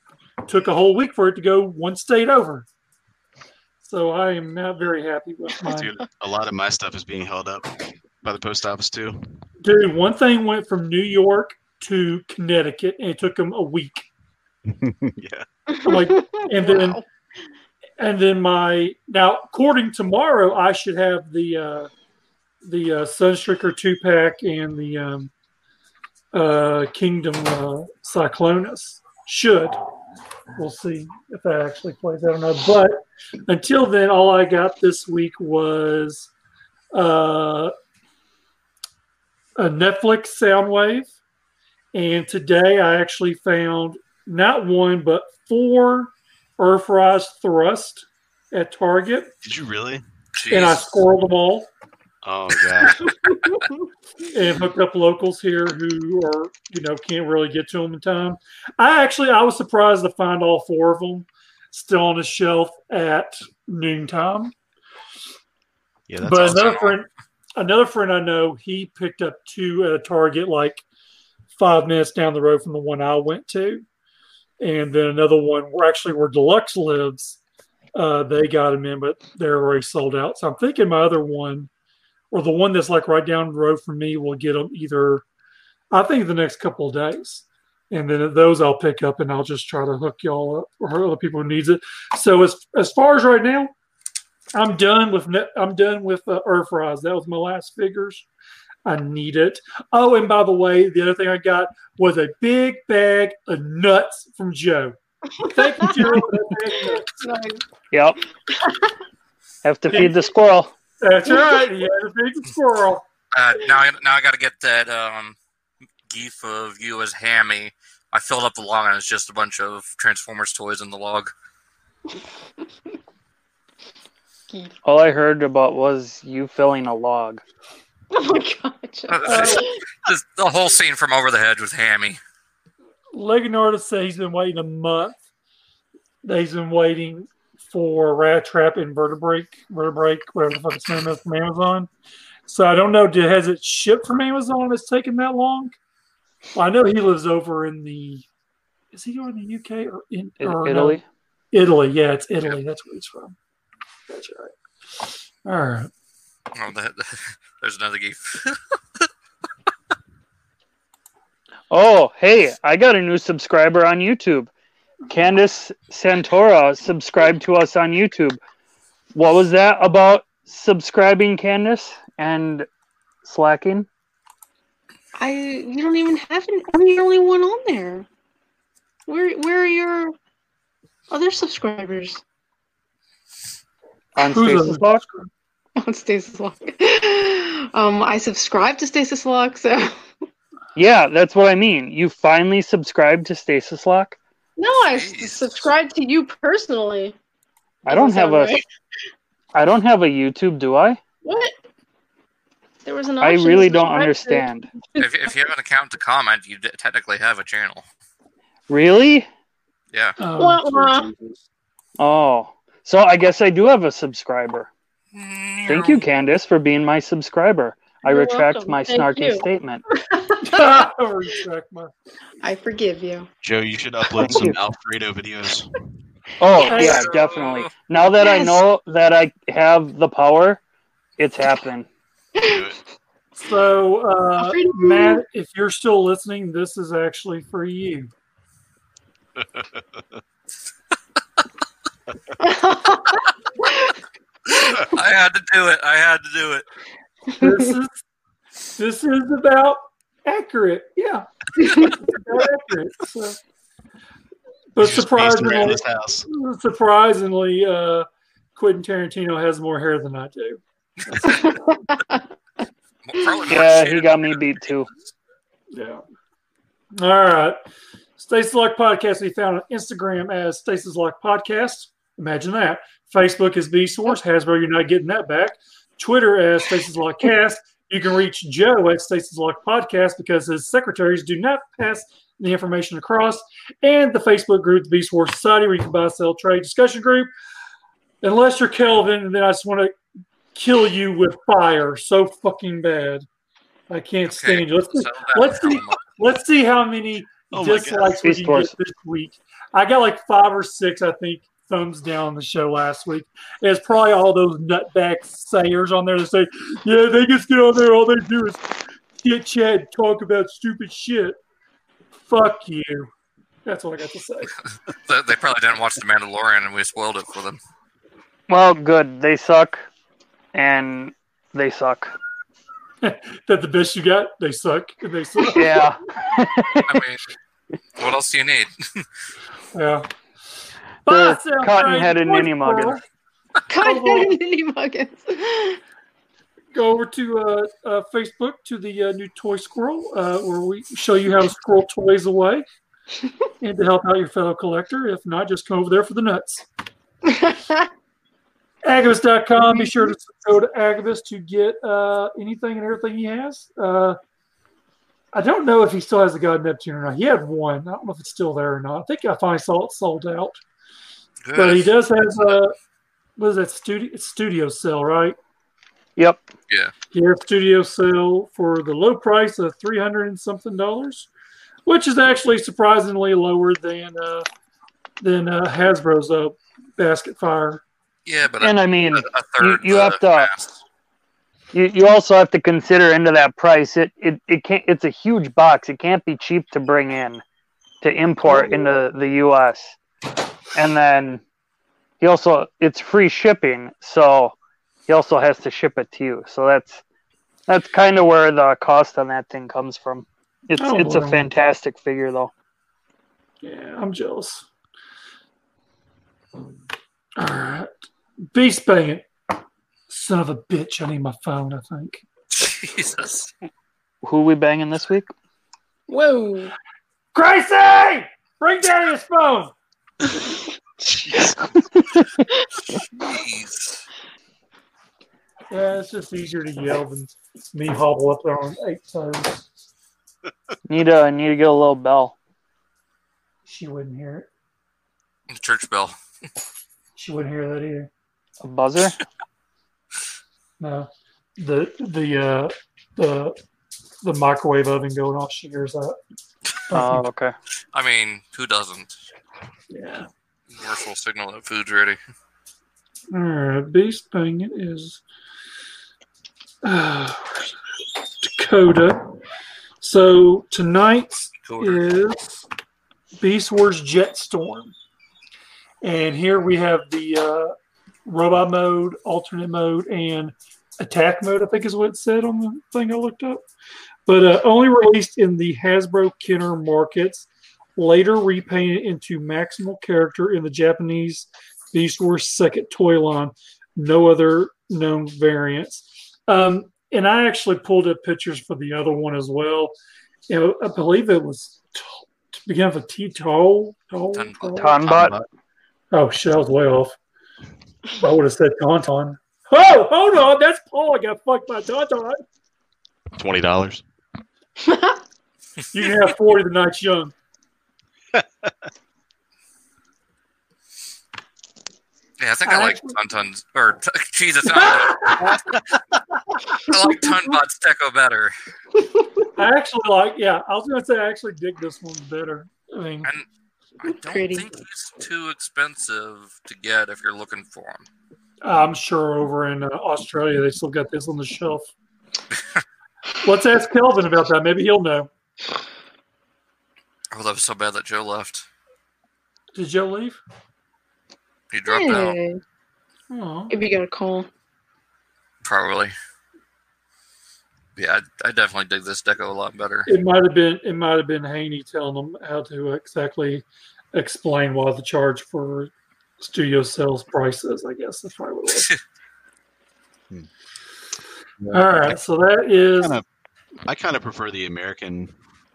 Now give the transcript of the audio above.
took a whole week for it to go one state over. So I am not very happy with my Dude, a lot of my stuff is being held up by the post office too. Dude, one thing went from New York to Connecticut, and it took them a week. yeah. like, and then- And then my now, according tomorrow, I should have the uh, the uh, Sunstreaker two pack and the um, uh, Kingdom uh, Cyclonus. Should we'll see if that actually plays. I don't know, but until then, all I got this week was uh, a Netflix Soundwave, and today I actually found not one but four Earthrise Thrust at Target, Did you really? Jeez. and I squirreled them all Oh god. and hooked up locals here who are you know can't really get to them in time. I actually I was surprised to find all four of them still on a shelf at noontime. Yeah, that's But awesome. another friend, another friend I know, he picked up two at a Target like five minutes down the road from the one I went to, and then another one where actually where Deluxe lives, uh, they got them in, but they're already sold out. So I'm thinking my other one, or the one that's like right down the road from me, will get them either. I think the next couple of days. And then those I'll pick up and I'll just try to hook y'all up or other people who needs it. So as as far as right now, I'm done with ne- I'm done with uh, Earthrise. That was my last figures. I need it. Oh, and by the way, the other thing I got was a big bag of nuts from Joe. Thank you, Joe. for that bag of nuts. Yep. Have to feed the squirrel. That's right. He had a big squirrel. Uh, now, I, now I got to get that um, gif of you as Hammy. I filled up the log, and it's just a bunch of Transformers toys in the log. All I heard about was you filling a log. oh my god. Jeff. Uh, Just the whole scene from Over the Hedge with Hammy. Legonardo said he's been waiting a month. That he's been waiting for Rat Trap and Vertebrate, Vertebrate, whatever the fuck its name is, from Amazon. So I don't know. Did, has it shipped from Amazon? It's taken that long. Well, I know he lives over in the. Is he over in the UK or in I- or Oh, no, Italy. Italy, yeah, it's Italy. That's where he's from. That's right. All right. Oh, that, there's another gif. Oh, hey, I got a new subscriber on YouTube. Candace Santora subscribed to us on YouTube. What was that about subscribing, Candace, and slacking? I you don't even have an I'm the only one on there. Where where are your other subscribers On Who's Stasis a- Lock? on Stasis Lock? Um, I subscribe to Stasis Lock, so Yeah, that's what I mean. You finally subscribed to Stasis Lock? no, I Jeez. s- subscribe to you personally. I don't Doesn't have sound a right. I don't have a YouTube, do I? what. There was an. I option to really don't subscribe to- understand. if, if you have an account to comment, you d- technically have a channel. Really? Yeah. Um, Wah, wah. Oh. So I guess I do have a subscriber. Thank you, Candace, for being my subscriber. I You're retract welcome. my Thank snarky you. statement. Retract my- I forgive you. Joe, you should upload some Alfredo videos. Oh Yes. yeah, definitely. Now that I Yes. know that I have the power, it's happening. Do it. So, uh, Alfredo. Matt, if you're still listening, this is actually for you. I had to do it. I had to do it. This is this is about accurate. Yeah, it's about accurate. So. But It's just based around surprisingly, this house. surprisingly, uh, Quentin Tarantino has more hair than I do. Oh, Probably more Yeah, he shaded got me beat too. Yeah. All right. Stasis Lock Podcast we found on Instagram as Stasis Lock Podcast. Imagine that. Facebook is B Source. Hasbro, you're not getting that back. Twitter as Stasis Lock Cast. You can reach Joe at Stasis Lock Podcast because his secretaries do not pass the information across. And the Facebook group, the B Source Society, where you can buy, sell, trade discussion group. Unless you're Kelvin, then I just want to kill you with fire so fucking bad. I can't stand you. Let's so just that- Let's see. Let's see how many Oh my dislikes we Beast can Wars. get this week. I got like five or six, I think, thumbs down on the show last week. It's probably all those nutbag sayers on there that say, "Yeah, they just get on there. All they do is chit chat, talk about stupid shit." Fuck you. That's what I got to say. They- They probably didn't watch The Mandalorian, and we spoiled it for them. Well, good. They suck, and they suck. That the best you got, they suck. and They suck. Yeah. I mean, what else do you need? They're Yeah. Buy, sell, cotton-headed trade, ninny voice muggins. God, Minnie Muggins. go over to uh, uh, Facebook to the uh, new toy squirrel, uh, where we show you how to squirrel toys away and to help out your fellow collector. If not, just come over there for the nuts. Agabus.com. Be sure to go to Agabus to get uh, anything and everything he has. Uh, I don't know if he still has the God Neptune or not. He had one. I don't know if it's still there or not. I think I finally saw it sold out. But he Good. does have, uh, what is that, studio, it's studio cell, right? Yep. Gear Studio sale for the low price of three hundred and something dollars, which is actually surprisingly lower than uh, than uh, Hasbro's uh, Basket Fire. Yeah, but And a, I mean, a a third. you the have to- cast. you, you also have to consider into that price. It it it can't. It's a huge box. It can't be cheap to bring in, to import into the U.S. And then he also it's free shipping, so he also has to ship it to you. So that's that's kind of where the cost on that thing comes from. It's Oh, it's a boy. fantastic figure though. Yeah, I'm jealous. All right, Beast Banging. Son of a bitch! I need my phone. I think. Jesus. Who we banging this week? Whoa. Gracie, bring down his phone. Jeez. Yeah, it's just easier to yell than me hobble up there on eight toes. Need to need to get a little bell. She wouldn't hear it. The church bell. She wouldn't hear that either. A buzzer? No, Uh, the the uh, the the microwave oven going off. uh, She hears that. Oh, okay. I mean, who doesn't? yeah. Commercial signal that food's ready. All right. Beast Banging is uh, Dakota. So tonight Cool. is Beast Wars Jetstorm, and here we have the uh, robot mode, alternate mode, and attack mode. I think is what it said on the thing I looked up. But uh, only released in the Hasbro Kenner markets. Later repainted into maximal character in the Japanese Beast Wars second toy line. No other known variants. Um, and I actually pulled up pictures for the other one as well. And I believe it was t- to begin with T Toll. Tonbot. Tonbot. Oh shit, I was way off. I would have said Tauntaun. Oh, hold on, that's Paul. I got fucked by Tauntaun. Twenty dollars. You can have 40 the night's young. Yeah, I think I I like Tonton's or t- Jesus. I don't know. I like Tonbot's Deco better. I actually like, yeah, I was going to say I actually dig this one better. I mean, And I don't Pretty. think he's too expensive to get if you're looking for him. I'm sure over in uh, Australia they still got this on the shelf. Let's ask Kelvin about that. Maybe he'll know. Oh, that was so bad that Joe left. Did Joe leave? He dropped out Hey. Oh, If you got a call. probably. yeah, I, I definitely dig this deco a lot better. It might have been it might have been Haney telling them how to exactly explain why the charge for studio sales prices. I guess that's probably what it was. All right, so that is Kinda- I kind of prefer the American.